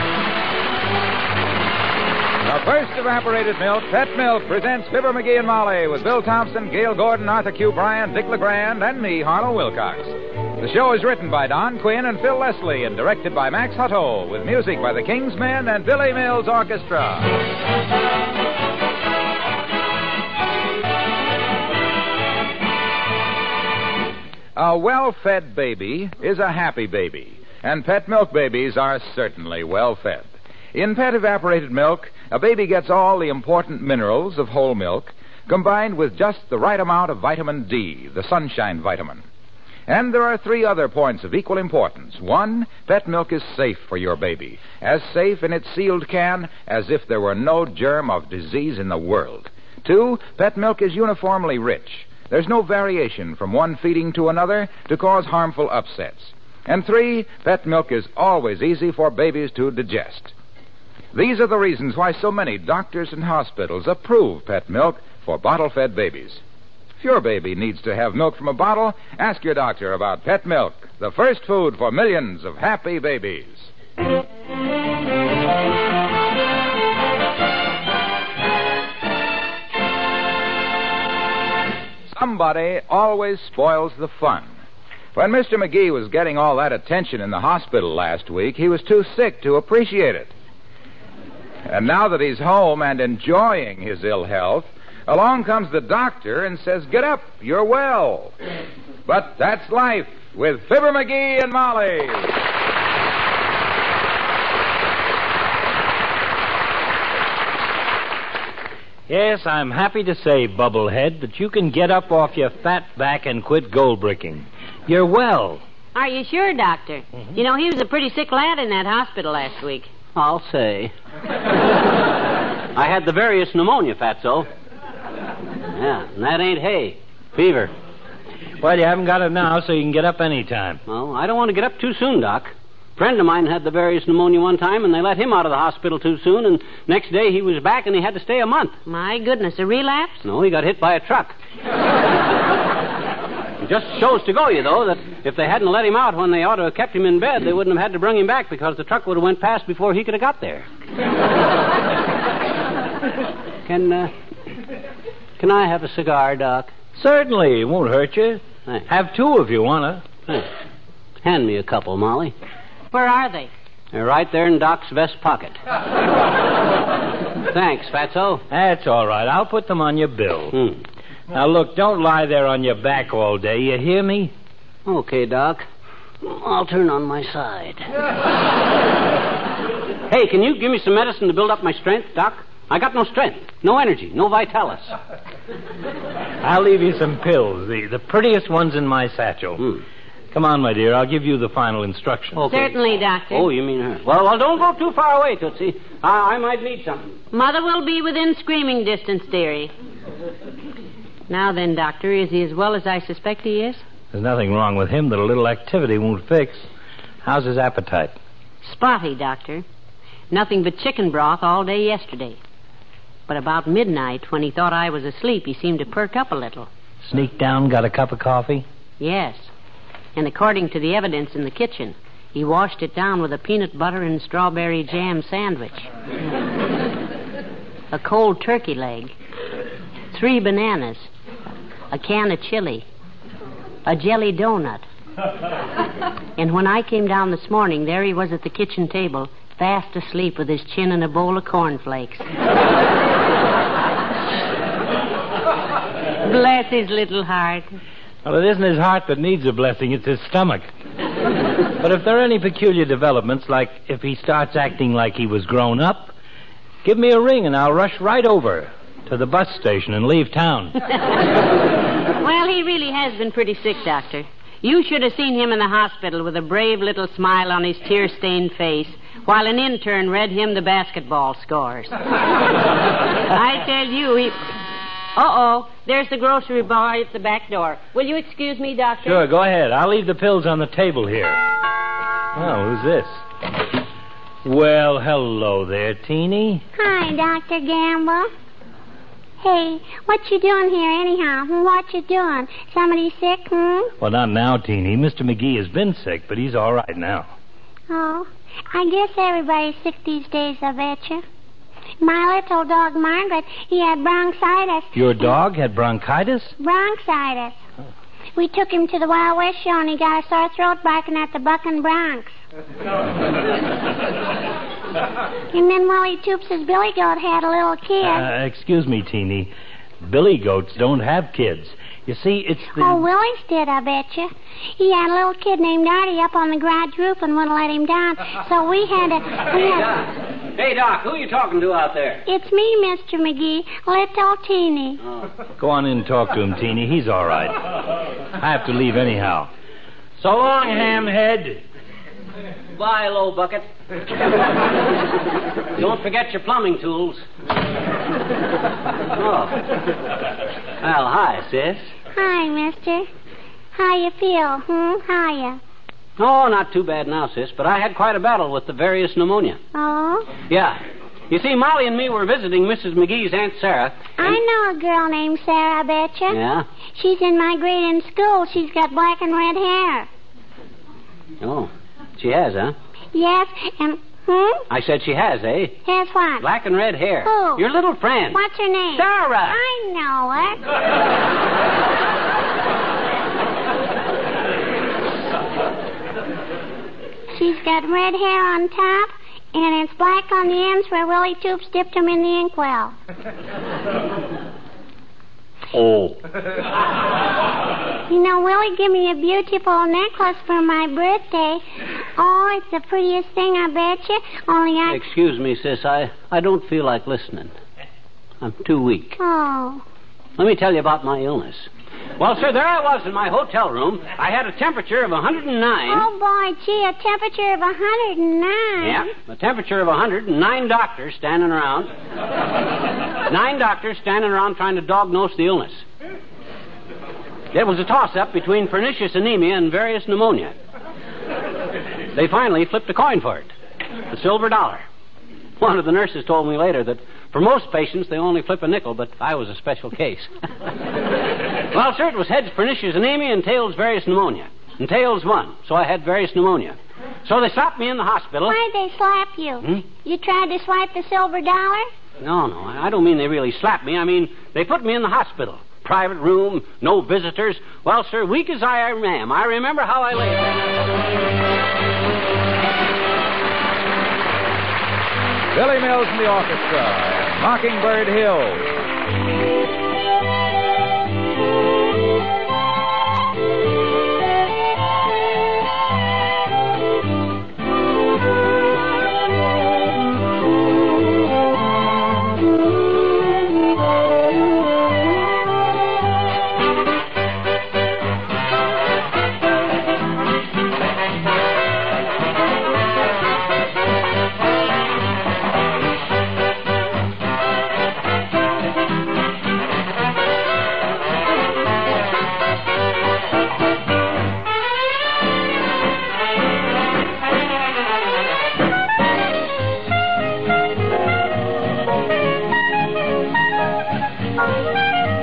The first evaporated milk, Pet Milk, presents Fibber McGee and Molly with Bill Thompson, Gale Gordon, Arthur Q. Bryan, Dick LeGrand, and me, Harlow Wilcox. The show is written by Don Quinn and Phil Leslie and directed by Max Hutto with music by the King's Men and Billy Mills Orchestra. A well fed baby is a happy baby, and pet milk babies are certainly well fed. In pet evaporated milk, a baby gets all the important minerals of whole milk combined with just the right amount of vitamin D, the sunshine vitamin. And there are three other points of equal importance. One, pet milk is safe for your baby, as safe in its sealed can as if there were no germ of disease in the world. Two, pet milk is uniformly rich. There's no variation from one feeding to another to cause harmful upsets. And three, pet milk is always easy for babies to digest. These are the reasons why so many doctors and hospitals approve pet milk for bottle fed babies. If your baby needs to have milk from a bottle, ask your doctor about pet milk, the first food for millions of happy babies. Somebody always spoils the fun. When Mr. McGee was getting all that attention in the hospital last week, he was too sick to appreciate it. And now that he's home and enjoying his ill health, along comes the doctor and says, Get up, you're well. But that's life with Fibber McGee and Molly. Yes, I'm happy to say, Bubblehead, that you can get up off your fat back and quit gold bricking. You're well. Are you sure, Doctor? Mm-hmm. You know, he was a pretty sick lad in that hospital last week. I'll say. I had the various pneumonia, Fatso. Yeah, and that ain't hay. Fever. Well, you haven't got it now, so you can get up any time. Well, I don't want to get up too soon, Doc. A friend of mine had the various pneumonia one time, and they let him out of the hospital too soon, and next day he was back and he had to stay a month. My goodness, a relapse? No, he got hit by a truck. it just shows to go you, though, that if they hadn't let him out when they ought to have kept him in bed, they wouldn't have had to bring him back because the truck would have went past before he could have got there. can, uh, can I have a cigar, Doc? Certainly, it won't hurt you. Thanks. Have two if you want to. Thanks. Hand me a couple, Molly. Where are they? They're right there in Doc's vest pocket. Thanks, Fatso. That's all right. I'll put them on your bill. Hmm. Now, look, don't lie there on your back all day. You hear me? Okay, Doc. I'll turn on my side. hey, can you give me some medicine to build up my strength, Doc? I got no strength, no energy, no vitalis. I'll leave you some pills, the, the prettiest ones in my satchel. Hmm. Come on, my dear. I'll give you the final instructions. Okay. Certainly, Doctor. Oh, you mean her? Well, well, don't go too far away, Tootsie. I, I might need something. Mother will be within screaming distance, dearie. Now then, Doctor, is he as well as I suspect he is? There's nothing wrong with him that a little activity won't fix. How's his appetite? Spotty, Doctor. Nothing but chicken broth all day yesterday. But about midnight, when he thought I was asleep, he seemed to perk up a little. Sneaked down, got a cup of coffee? Yes. And according to the evidence in the kitchen, he washed it down with a peanut butter and strawberry jam sandwich. a cold turkey leg. Three bananas. A can of chili. A jelly donut. And when I came down this morning, there he was at the kitchen table, fast asleep with his chin in a bowl of cornflakes. Bless his little heart. Well, it isn't his heart that needs a blessing, it's his stomach. but if there are any peculiar developments, like if he starts acting like he was grown up, give me a ring and I'll rush right over to the bus station and leave town. Well, he really has been pretty sick, Doctor. You should have seen him in the hospital with a brave little smile on his tear stained face while an intern read him the basketball scores. I tell you, he. Uh oh, there's the grocery boy at the back door. Will you excuse me, Doctor? Sure, go ahead. I'll leave the pills on the table here. Oh, who's this? Well, hello there, Teeny. Hi, Dr. Gamble. Hey, what you doing here anyhow? What you doing? Somebody sick, hmm? Well, not now, Teeny. Mr. McGee has been sick, but he's all right now. Oh, I guess everybody's sick these days, I bet you. My little dog Margaret, he had bronchitis. Your dog had bronchitis? Bronchitis. We took him to the Wild West show and he got a sore throat barking at the Buck and Bronx. and then Willie Toops' billy goat had a little kid. Uh, excuse me, Teeny. Billy goats don't have kids. You see, it's the. Oh, Willie's did, I bet you. He had a little kid named Artie up on the garage roof and wouldn't let him down. So we had to. We had, Doc. Hey, Doc, who are you talking to out there? it's me, Mr. McGee, little Teeny. Go on in and talk to him, Teeny. He's all right. I have to leave anyhow. So long, hamhead. Bye, low bucket. Don't forget your plumbing tools. Oh. Well, hi, sis. Hi, mister. How you feel, hmm? How you? Oh, not too bad now, sis, but I had quite a battle with the various pneumonia. Oh? Yeah. You see, Molly and me were visiting Mrs. McGee's Aunt Sarah. I know a girl named Sarah, I bet you. Yeah? She's in my grade in school. She's got black and red hair. Oh, she has, huh? Yes, and, hmm? I said she has, eh? Has what? Black and red hair. Who? Your little friend. What's her name? Sarah. I know it. She's got red hair on top, and it's black on the ends where Willie Toops dipped him in the inkwell. Oh. You know, Willie gave me a beautiful necklace for my birthday. Oh, it's the prettiest thing, I bet you. Only I. Excuse me, sis. I, I don't feel like listening. I'm too weak. Oh. Let me tell you about my illness. Well, sir, there I was in my hotel room. I had a temperature of 109. Oh, boy, gee, a temperature of 109. Yeah, a temperature of 100 and nine doctors standing around. nine doctors standing around trying to diagnose the illness. It was a toss up between pernicious anemia and various pneumonia. They finally flipped a coin for it the silver dollar. One of the nurses told me later that for most patients they only flip a nickel, but I was a special case. well, sir, it was heads pernicious anemia and tails various pneumonia. And tails won, so I had various pneumonia. So they slapped me in the hospital. Why'd they slap you? Hmm? You tried to swipe the silver dollar? No, no, I I don't mean they really slapped me. I mean they put me in the hospital. Private room, no visitors. Well, sir, weak as I am, I remember how I lay there. Billy Mills and the orchestra, Mockingbird Hill.